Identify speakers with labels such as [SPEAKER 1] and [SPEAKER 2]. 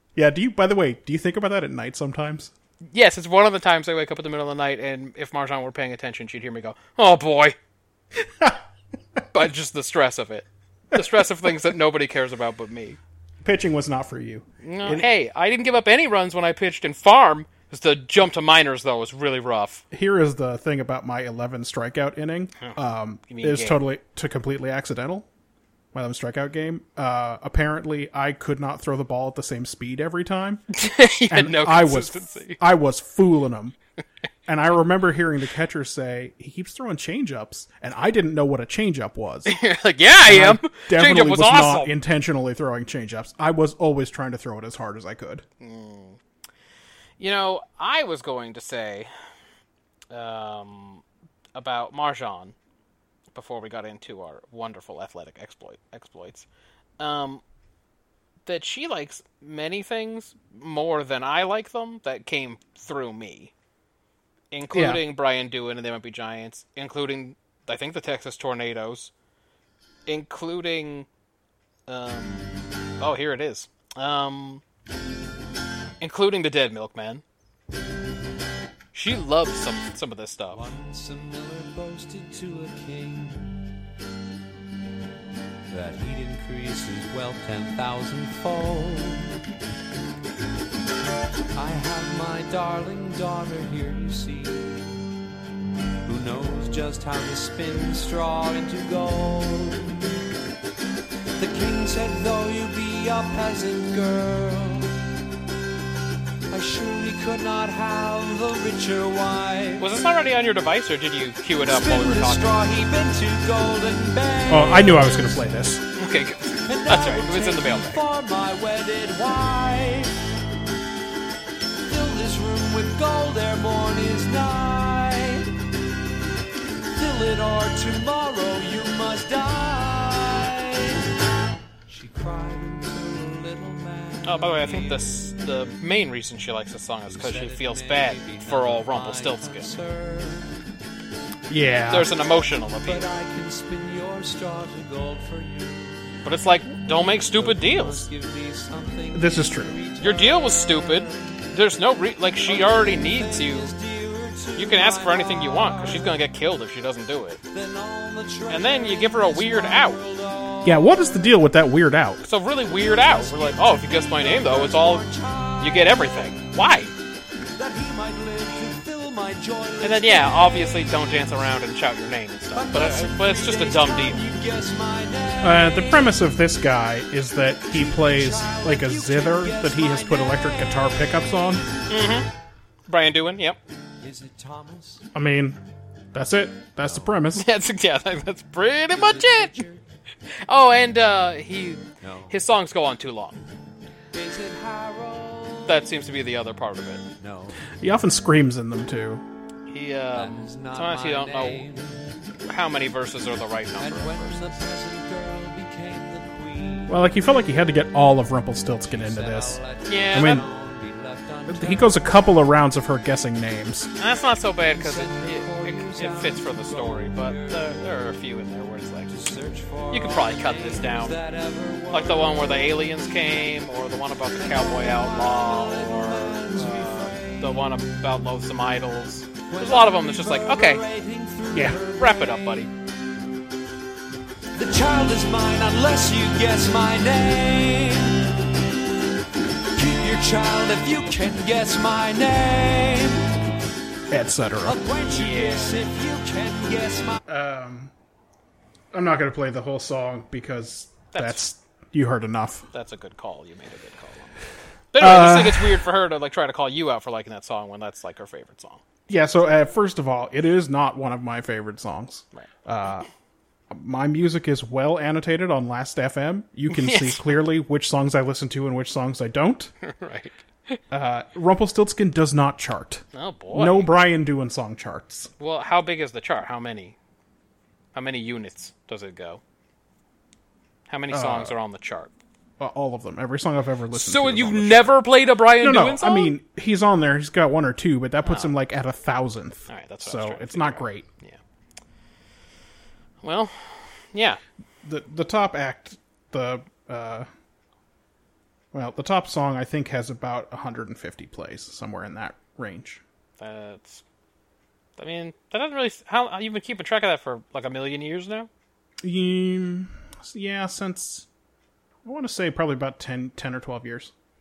[SPEAKER 1] Yeah. Do you? By the way, do you think about that at night sometimes?
[SPEAKER 2] Yes, it's one of the times I wake up in the middle of the night, and if Marjan were paying attention, she'd hear me go, "Oh boy," but just the stress of it, the stress of things that nobody cares about but me.
[SPEAKER 1] Pitching was not for you.
[SPEAKER 2] No, Uh, hey, I didn't give up any runs when I pitched in farm. It's the jump to minors though was really rough.
[SPEAKER 1] Here is the thing about my eleven strikeout inning. Um,
[SPEAKER 2] mean
[SPEAKER 1] is
[SPEAKER 2] game.
[SPEAKER 1] totally to completely accidental. My eleven strikeout game. Uh, apparently, I could not throw the ball at the same speed every time.
[SPEAKER 2] you had no
[SPEAKER 1] I was
[SPEAKER 2] consistency.
[SPEAKER 1] I was fooling him. and I remember hearing the catcher say he keeps throwing change ups, and I didn't know what a change up was.
[SPEAKER 2] like, yeah, I am.
[SPEAKER 1] Definitely
[SPEAKER 2] Changeup was, awesome.
[SPEAKER 1] not intentionally throwing change ups. I was always trying to throw it as hard as I could.
[SPEAKER 2] You know, I was going to say um, about Marjan before we got into our wonderful athletic exploit exploits. Um, that she likes many things more than I like them that came through me, including Brian Dewan and the MLB Giants, including I think the Texas Tornadoes, including um, oh here it is, um, including the Dead Milkman. She loves some some of this stuff.
[SPEAKER 3] Once a miller boasted to a king that he'd increase his wealth ten thousand fold. I have my darling daughter here, you see, who knows just how to spin straw into gold. The king said, though you be a peasant girl, I surely could not have a richer wife.
[SPEAKER 2] Was this already on your device, or did you queue it up
[SPEAKER 3] Spin
[SPEAKER 2] while we were
[SPEAKER 3] the
[SPEAKER 2] talking?
[SPEAKER 3] straw heap into golden
[SPEAKER 2] Mm.
[SPEAKER 3] bands.
[SPEAKER 1] Oh, I knew I was going to play this.
[SPEAKER 2] Okay, good.
[SPEAKER 3] And
[SPEAKER 2] That's
[SPEAKER 3] I
[SPEAKER 2] right,
[SPEAKER 3] will
[SPEAKER 2] it was in the
[SPEAKER 3] take
[SPEAKER 2] mailbag.
[SPEAKER 3] you For my wedded wife. Fill this room with gold ere morn is night. Fill it or tomorrow you must die. She cried until a little man.
[SPEAKER 2] Oh, by the way, I think this, the main reason she likes this song is because she
[SPEAKER 3] said it
[SPEAKER 2] feels
[SPEAKER 3] may
[SPEAKER 2] bad
[SPEAKER 3] be
[SPEAKER 2] for
[SPEAKER 3] none
[SPEAKER 2] all
[SPEAKER 3] of my
[SPEAKER 2] Rumpelstiltskin.
[SPEAKER 3] concern.
[SPEAKER 1] Yeah.
[SPEAKER 2] There's an emotional appeal,
[SPEAKER 3] But I can spin your straw to gold for you.
[SPEAKER 2] but it's like, don't make stupid deals.
[SPEAKER 3] Give me something
[SPEAKER 1] This is true.
[SPEAKER 2] Your deal was stupid. There's no re- like she already needs you. You can ask for anything you want because she's gonna get killed if she doesn't do it. And then you give her a weird out.
[SPEAKER 1] yeah, what is the deal with that weird out?
[SPEAKER 2] So really weird out. We're like, oh, if you guess my name though, it's all you get everything. Why?
[SPEAKER 3] That he might live to fill my joyless
[SPEAKER 2] And then yeah, obviously don't dance around and shout your name and stuff. But it's, but it's just a dumb deal.
[SPEAKER 3] You guess my name.
[SPEAKER 1] Uh, the premise of this guy is that he plays like a zither that he has put electric guitar pickups on.
[SPEAKER 2] Brian Dewan, yep.
[SPEAKER 3] Is it Thomas?
[SPEAKER 1] I mean, that's it. That's the premise.
[SPEAKER 2] That's yeah, that- that's pretty much it. Oh, and uh, he
[SPEAKER 3] No.
[SPEAKER 2] his songs go on too long.
[SPEAKER 3] Is it Harold?
[SPEAKER 2] That seems to be the other part of it.
[SPEAKER 3] No.
[SPEAKER 1] He often screams in them too.
[SPEAKER 2] He um,
[SPEAKER 3] That is not
[SPEAKER 2] sometimes you
[SPEAKER 3] my
[SPEAKER 2] don't
[SPEAKER 3] name.
[SPEAKER 2] know how many verses are the right
[SPEAKER 3] And
[SPEAKER 2] number.
[SPEAKER 3] when the peasant girl became the queen.
[SPEAKER 1] Well, like he felt like he had to get all of Rumpelstiltskin into this.
[SPEAKER 2] Yeah,
[SPEAKER 1] I mean-
[SPEAKER 3] that- be left untouched.
[SPEAKER 1] He goes a couple of rounds of her guessing names.
[SPEAKER 2] that's not so bad because it, it, it, it fits for the story. But there, there are a few in there where it's like
[SPEAKER 3] Search for
[SPEAKER 2] you could probably cut this down,
[SPEAKER 3] that ever was.
[SPEAKER 2] like the one where the aliens came, or the one about the cowboy outlaw, or uh, the one about loathsome idols. There's a lot of them that's just like, okay,
[SPEAKER 3] Parading through
[SPEAKER 1] Yeah.
[SPEAKER 2] wrap it up, buddy.
[SPEAKER 3] The child is mine unless you guess my name. Keep your child if you can guess my name.
[SPEAKER 1] etc.
[SPEAKER 3] Acquaint you guess if you can guess my
[SPEAKER 1] I'm not going to play the whole song because
[SPEAKER 2] That's-
[SPEAKER 1] that's, you heard enough.
[SPEAKER 2] That's a good call. You made a good call. on that. But anyway, I just think it's weird for her to like try to call you out for liking that song when that's like her favorite song.
[SPEAKER 1] Yeah. So uh, first of all, it is not one of my favorite songs.
[SPEAKER 2] Right.
[SPEAKER 1] My music is well annotated on Last FM. You can see
[SPEAKER 2] Yes.
[SPEAKER 1] clearly which songs I listen to and which songs I don't.
[SPEAKER 2] right.
[SPEAKER 1] Uh, Rumpelstiltskin does not chart.
[SPEAKER 2] Oh boy.
[SPEAKER 1] No Brian Doohan song charts.
[SPEAKER 2] Well, how big is the chart? How many? How many units does it go? How many songs are on the chart?
[SPEAKER 1] Uh, all of them. Every song I've ever listened
[SPEAKER 2] So
[SPEAKER 1] to. is
[SPEAKER 2] you've
[SPEAKER 1] on the-
[SPEAKER 2] never played a Brian
[SPEAKER 1] No,
[SPEAKER 2] Newman
[SPEAKER 1] no. I
[SPEAKER 2] song?
[SPEAKER 1] mean, he's on there. He's got one or two, but that puts him like at a thousandth.
[SPEAKER 2] Oh. All right, that's what I was
[SPEAKER 1] so
[SPEAKER 2] trying to
[SPEAKER 1] it's
[SPEAKER 2] figure
[SPEAKER 1] not
[SPEAKER 2] out.
[SPEAKER 1] great.
[SPEAKER 2] Yeah. Well, yeah.
[SPEAKER 1] the the top act the uh well the top song i think has about 150 plays somewhere in that range
[SPEAKER 2] That's. I mean, that doesn't really. How you've been keeping track of that for like a million years now?
[SPEAKER 1] um, yeah since i want to say probably about 10 10 or 12 years